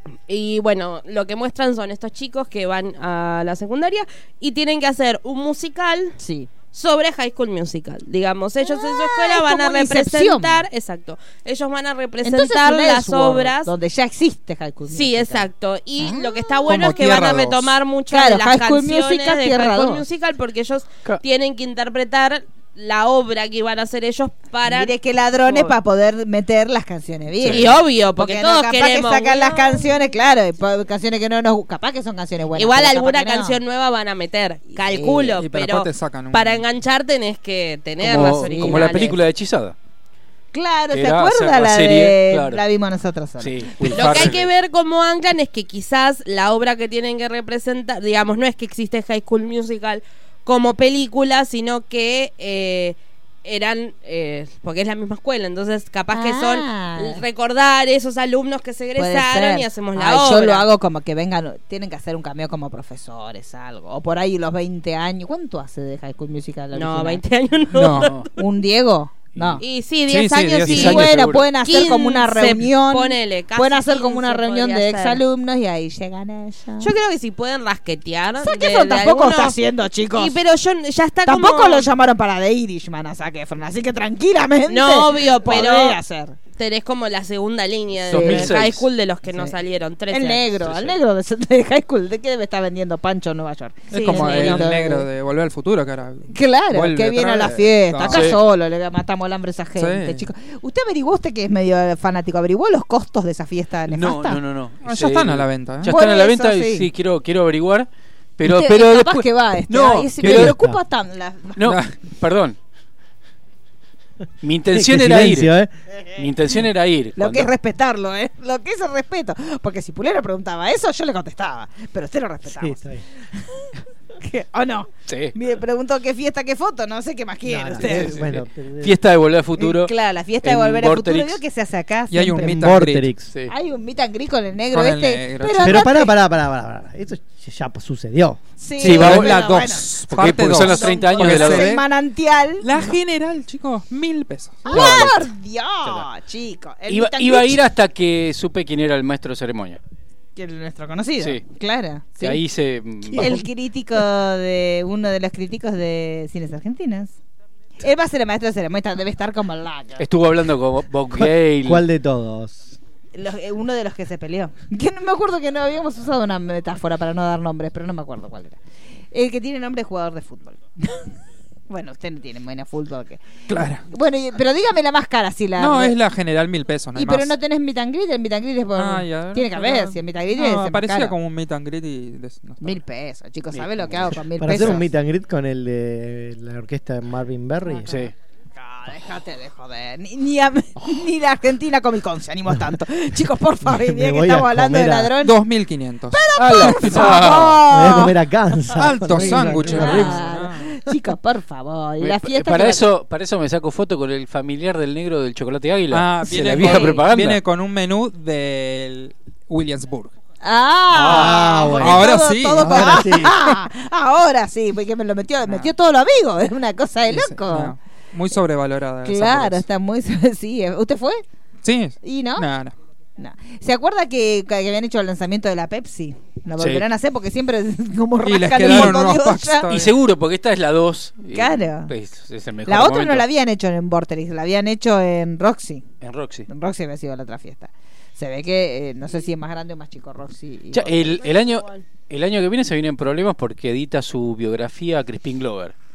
y bueno, lo que muestran son estos chicos que van a la secundaria y tienen que hacer un musical Sí. sobre High School Musical. Digamos, ellos en su Ah, escuela es van a como una incepción. representar, exacto, ellos van a Entonces, representar una las Elseworld, obras. Donde ya existe High School Sí, Musical. exacto. Y Ah. lo que está bueno Como es que van a Tierra dos. retomar muchas Claro, de las High School canciones Musical, de Tierra High School dos. Musical porque ellos Ca- tienen que interpretar la obra que iban a hacer ellos para Mire que ladrones Joder. para poder meter las canciones bien. Y obvio, porque no, todos capaz queremos, que sacan las weón. canciones, claro, y po- canciones que no nos capaz que son canciones buenas. Igual pero capaz alguna que no. canción nueva van a meter, calculo, Y- y pero pero aparte sacan un- para enganchar tenés que tener las como, originales. como la película de Hechizada. Claro, ¿se Era hacer acuerda la la serie, de claro. la vimos nosotros solos? Sí, Lo que hay que ver cómo anclan es que quizás la obra que tienen que representar, digamos, no es que existe High School Musical como película, sino que eh, eran, eh, porque es la misma escuela, entonces capaz Ah. que son recordar esos alumnos que se Puede egresaron ser. y hacemos la Ay, obra. Yo lo hago como que vengan, tienen que hacer un cameo como profesores, algo. O por ahí los 20 años. ¿Cuánto hace de High School Musical? la No, original? 20 años no. No, ¿Un Diego? No. Y sí, Sí, 10 sí, años 10 sí. años. bueno, seguro. pueden hacer como una 15, reunión. ponele, casi pueden hacer como una 15 reunión de podría ser. exalumnos y ahí llegan ellos. Yo creo que si pueden rasquetear. O sea, que de- eso de tampoco alguno- está haciendo, chicos. Y pero yo ya está tampoco como- lo llamaron para The Irishman a Zac Efron, así que tranquilamente. No, obvio, pero- podría ser. tenés como la segunda línea de 2006. high school de los que no Sí. salieron. 13. El negro, sí, el sí. negro de, de High School, ¿de qué debe estar vendiendo Pancho en Nueva York? es como sí, el no. negro de Volver al Futuro, que ahora Claro, vuelve que otra viene a la vez. fiesta. No. Acá Sí. solo le matamos el hambre a esa gente, Sí. chicos. ¿Usted averiguó usted que es medio fanático? ¿Averiguó los costos de esa fiesta No, nefasta? no, no, no. Ah, ya Se- están a la venta, ¿eh? Ya Por están a la eso, venta y sí. sí, quiero, quiero averiguar. Pero, Este, pero capaz después. que va este. No, ay, ese pero- me preocupa tan la- No, Ah. perdón. Mi Qué intención era ir. silencio, ¿eh? Mi intención era ir. Lo Cuando- que es respetarlo, ¿eh? Lo que es el respeto. Porque si Pulero preguntaba eso, yo le contestaba. Pero usted lo Sí, respetaba. está bien. ¿O no? Sí. Me preguntó qué fiesta, qué foto. No sé qué más quiere No, no, usted. eh, bueno, eh, Fiesta de volver al futuro. Claro, la fiesta de en volver al futuro. Vorterix. Vio que se hace acá. Y hay un siempre. meet and greet. Vorterix. Sí. Hay un meet and greet con el negro Con el este. negro, pero chico. Pero andate- pará, pará, pará, pará, pará. Eso ya sucedió. Sí, Sí, vamos- pero la bueno. 2. Porque- porque son los 30 años Porque de la es se el manantial. La general, chicos, mil pesos. ¡Por Dios, chico! El Iba, meet and iba a greet ir hasta que supe quién era el maestro de ceremonia. que es nuestro conocido. Sí. Claro. sí. Y ahí se. El crítico de uno de los críticos de cines argentinas. Él va a ser el maestro de ceremonia, debe estar como el layo. Estuvo hablando con Bob Gale. ¿Cuál, cuál de todos? Los- eh, uno de los que se peleó. Que no me acuerdo que no habíamos usado una metáfora para no dar nombres, pero no me acuerdo cuál era. El que tiene nombre de jugador de fútbol. bueno, usted no tiene buena fútbol. que- Claro. Bueno, y- eh, pero dígame la más cara, si la. No, es la general mil pesos, no hay Y pero más. no tenés meet and greet, el meet and greet es por... Ah, ya, tiene que no, haber, no. si el meet and greet No, es el más parecía caro. como un meet and greet y des- no estaba. Mil pesos, chicos, ¿sabés lo que hago con mil Para pesos? hacer un meet and greet con el de la orquesta de Marvin Berry. Sí. Ah, déjate de joder. Ni, ni, a- ni la Argentina Comic Con se animó tanto. chicos, por favor, Me bien que voy a estamos hablando de comer a- ladrones. 2500. ¡Por Me voy a comer favor! a Kansas. Alto sándwich. Claro. Ribs. Chicos, por favor. Y Me- la fiesta para que va- eso para eso me saco foto con el familiar del negro del chocolate águila Ah, se viene, la vieja con, propaganda Ah, viene con un menú del Williamsburg. Ah, Ah, porque bueno. Ahora todo- sí, todo con- ah, ahora sí. ahora sí, porque me lo metió, metió todo lo amigo. Es una cosa de Dice, loco. no, muy sobrevalorada. esa Claro, hamburguesa. está muy. Sí, ¿usted fue? Sí. ¿Y no? No, no. No. ¿Se acuerda que, que habían hecho el lanzamiento de la Pepsi? Lo Sí. volverán a hacer porque siempre como Y les rascan un quedaron montón de unos packs ollas. todavía. y seguro porque esta es la 2 Claro. es, es el mejor La otra momento. no la habían hecho en Vorterix, la habían hecho en Roxy. en Roxy En Roxy había sido la otra fiesta. Se ve que eh, no sé si es más grande o más chico Roxy. y Ya, Vorterix. el, el año el año que viene se vienen problemas porque edita su biografía a Crispin Glover